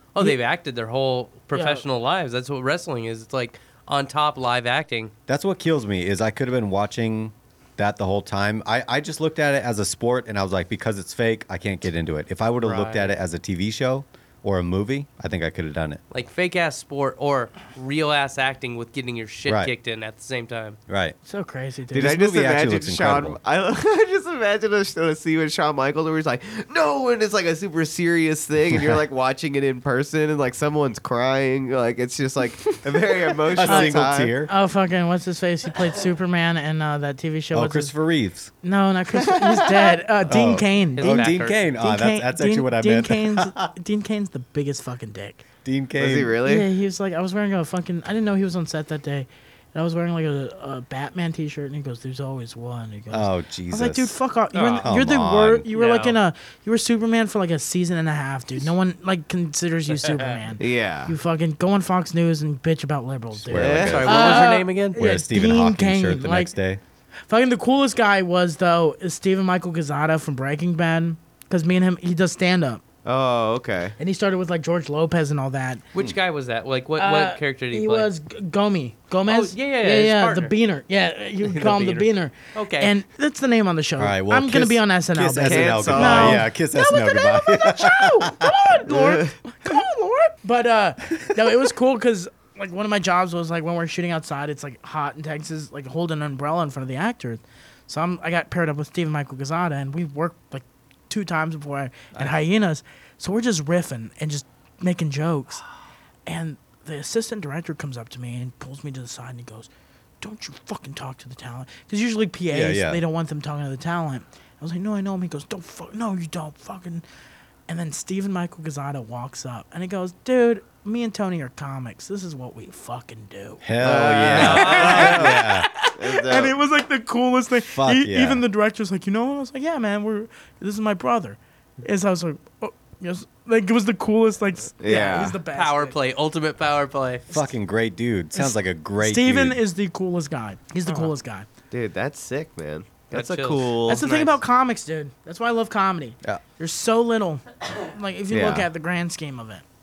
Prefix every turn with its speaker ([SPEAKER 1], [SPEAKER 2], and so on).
[SPEAKER 1] oh, they've acted their whole professional lives. That's what wrestling is. It's like on top live acting.
[SPEAKER 2] That's what kills me is I could have been watching that the whole time. I, I just looked at it as a sport and I was like, because it's fake, I can't get into it. If I would have looked at
[SPEAKER 1] Right.
[SPEAKER 2] it as a TV show or a movie, I think I could have done it.
[SPEAKER 1] like fake ass sport or real ass acting with getting your shit
[SPEAKER 2] Right.
[SPEAKER 1] kicked in at the same time.
[SPEAKER 2] Right.
[SPEAKER 3] so crazy dude,
[SPEAKER 4] Dude,
[SPEAKER 2] This
[SPEAKER 4] I just
[SPEAKER 2] movie actually
[SPEAKER 4] imagine
[SPEAKER 2] looks
[SPEAKER 4] Shawn.
[SPEAKER 2] incredible.
[SPEAKER 4] I, I just imagine a, sh- a scene with Shawn Michaels where he's like, "No," and it's like a super serious thing, and you're like watching it in person, and like someone's crying, like it's just like a very
[SPEAKER 2] A
[SPEAKER 4] emotional
[SPEAKER 2] single
[SPEAKER 4] time.
[SPEAKER 2] tear.
[SPEAKER 3] oh fucking what's his face he played superman in uh, that tv show
[SPEAKER 2] Oh,
[SPEAKER 3] what's his-
[SPEAKER 2] Christopher Reeves.
[SPEAKER 3] no not christopher he's dead uh, dean
[SPEAKER 2] Oh.
[SPEAKER 3] kane
[SPEAKER 1] His
[SPEAKER 3] dean,
[SPEAKER 1] back
[SPEAKER 2] Dean
[SPEAKER 1] hurts.
[SPEAKER 2] Kane. Oh,
[SPEAKER 3] Dean
[SPEAKER 2] that's,
[SPEAKER 3] Kane-
[SPEAKER 2] that's
[SPEAKER 3] Dean,
[SPEAKER 2] actually what I
[SPEAKER 3] Dean
[SPEAKER 2] meant.
[SPEAKER 3] Kane's, Dean Kane's the biggest fucking dick.
[SPEAKER 2] Dean Kane.
[SPEAKER 4] Was he really?
[SPEAKER 3] Yeah, he was like, I was wearing a fucking. I didn't know he was on set that day, and I was wearing like a, a Batman T-shirt, and he goes, "There's always one." He goes,
[SPEAKER 2] Oh,
[SPEAKER 3] I
[SPEAKER 2] Jesus.
[SPEAKER 3] was like, dude, fuck off. You're, in-
[SPEAKER 1] Oh,
[SPEAKER 3] you're the
[SPEAKER 2] come
[SPEAKER 3] wor
[SPEAKER 2] on.
[SPEAKER 3] You were like in
[SPEAKER 1] No.
[SPEAKER 3] a. You were Superman for like a season and a half, dude. No one like considers you Superman.
[SPEAKER 4] Yeah.
[SPEAKER 3] You fucking go on Fox News and bitch about liberals, dude.
[SPEAKER 2] Swear to
[SPEAKER 4] Yeah.
[SPEAKER 2] God.
[SPEAKER 1] Sorry, what was
[SPEAKER 3] Uh,
[SPEAKER 1] her name again?
[SPEAKER 3] yeah.
[SPEAKER 2] Wear a Stephen
[SPEAKER 3] Dean
[SPEAKER 2] Hawking
[SPEAKER 3] Kane,
[SPEAKER 2] shirt the
[SPEAKER 3] like-
[SPEAKER 2] next day.
[SPEAKER 3] Fucking the coolest guy was though is Stephen Michael Gazzata from Breaking Bad, because me and him he does stand up,
[SPEAKER 4] Oh, okay.
[SPEAKER 3] and he started with like George Lopez and all that.
[SPEAKER 4] hmm.
[SPEAKER 1] Which guy was that? Like, what,
[SPEAKER 3] Uh,
[SPEAKER 1] what character did he,
[SPEAKER 3] He
[SPEAKER 1] play?
[SPEAKER 3] was G- Gomez. Gomez.
[SPEAKER 1] Oh, yeah, yeah, yeah, his
[SPEAKER 3] the Beaner. Yeah, you
[SPEAKER 1] The
[SPEAKER 3] call him the Beaner.
[SPEAKER 1] Beaner. Okay.
[SPEAKER 3] And that's the name on the show.
[SPEAKER 2] All right, well,
[SPEAKER 3] I'm gonna
[SPEAKER 2] kiss-
[SPEAKER 3] be on SNL.
[SPEAKER 2] Kiss
[SPEAKER 3] baby.
[SPEAKER 2] SNL
[SPEAKER 4] Cancel.
[SPEAKER 2] goodbye.
[SPEAKER 3] No.
[SPEAKER 2] Yeah, kiss
[SPEAKER 3] That was
[SPEAKER 2] SNL
[SPEAKER 3] the name
[SPEAKER 2] goodbye.
[SPEAKER 3] of the show. Come on, Lord. Come on, Lord. But uh, no, it was cool because like one of my jobs was like when we're shooting outside, it's like hot in Texas, like holding an umbrella in front of the actors. So I'm, I got paired up with Stephen Michael Gazzata, and we worked like two times before I, at Hyenas. So we're just riffing and just making jokes, and the assistant director comes up to me and pulls me to the side and he goes, "Don't you fucking talk to the talent?" Because usually PAs
[SPEAKER 2] yeah.
[SPEAKER 3] they don't want them talking to the talent. I was like, "No, I know him." He goes, "Don't fuck, no, you don't fucking." And then Stephen Michael Gazzata walks up and he goes, "Dude, me and Tony are comics. This is what we fucking do."
[SPEAKER 2] Hell yeah.
[SPEAKER 4] That's
[SPEAKER 3] and
[SPEAKER 4] dope.
[SPEAKER 3] it was like the coolest thing.
[SPEAKER 2] Fuck
[SPEAKER 3] E-
[SPEAKER 2] yeah.
[SPEAKER 3] Even the director was like, you know what? I was like, yeah, man, we're this is my brother. And so I was like, oh, yes. Like it was the coolest. Like s- yeah,
[SPEAKER 4] Yeah.
[SPEAKER 3] it was the best.
[SPEAKER 1] Power
[SPEAKER 3] thing.
[SPEAKER 1] play, ultimate power play.
[SPEAKER 2] Fucking great dude. Sounds like a great
[SPEAKER 3] Steven
[SPEAKER 2] dude.
[SPEAKER 3] is the coolest guy. He's
[SPEAKER 1] Oh.
[SPEAKER 3] the coolest guy.
[SPEAKER 4] Dude, that's sick, man. That's
[SPEAKER 1] That
[SPEAKER 4] a
[SPEAKER 1] chills.
[SPEAKER 4] cool.
[SPEAKER 3] That's the
[SPEAKER 1] nice.
[SPEAKER 3] thing about comics, dude. That's why I love comedy.
[SPEAKER 2] Yeah.
[SPEAKER 3] There's so little. Like if you look
[SPEAKER 4] Yeah.
[SPEAKER 3] at the grand scheme of it,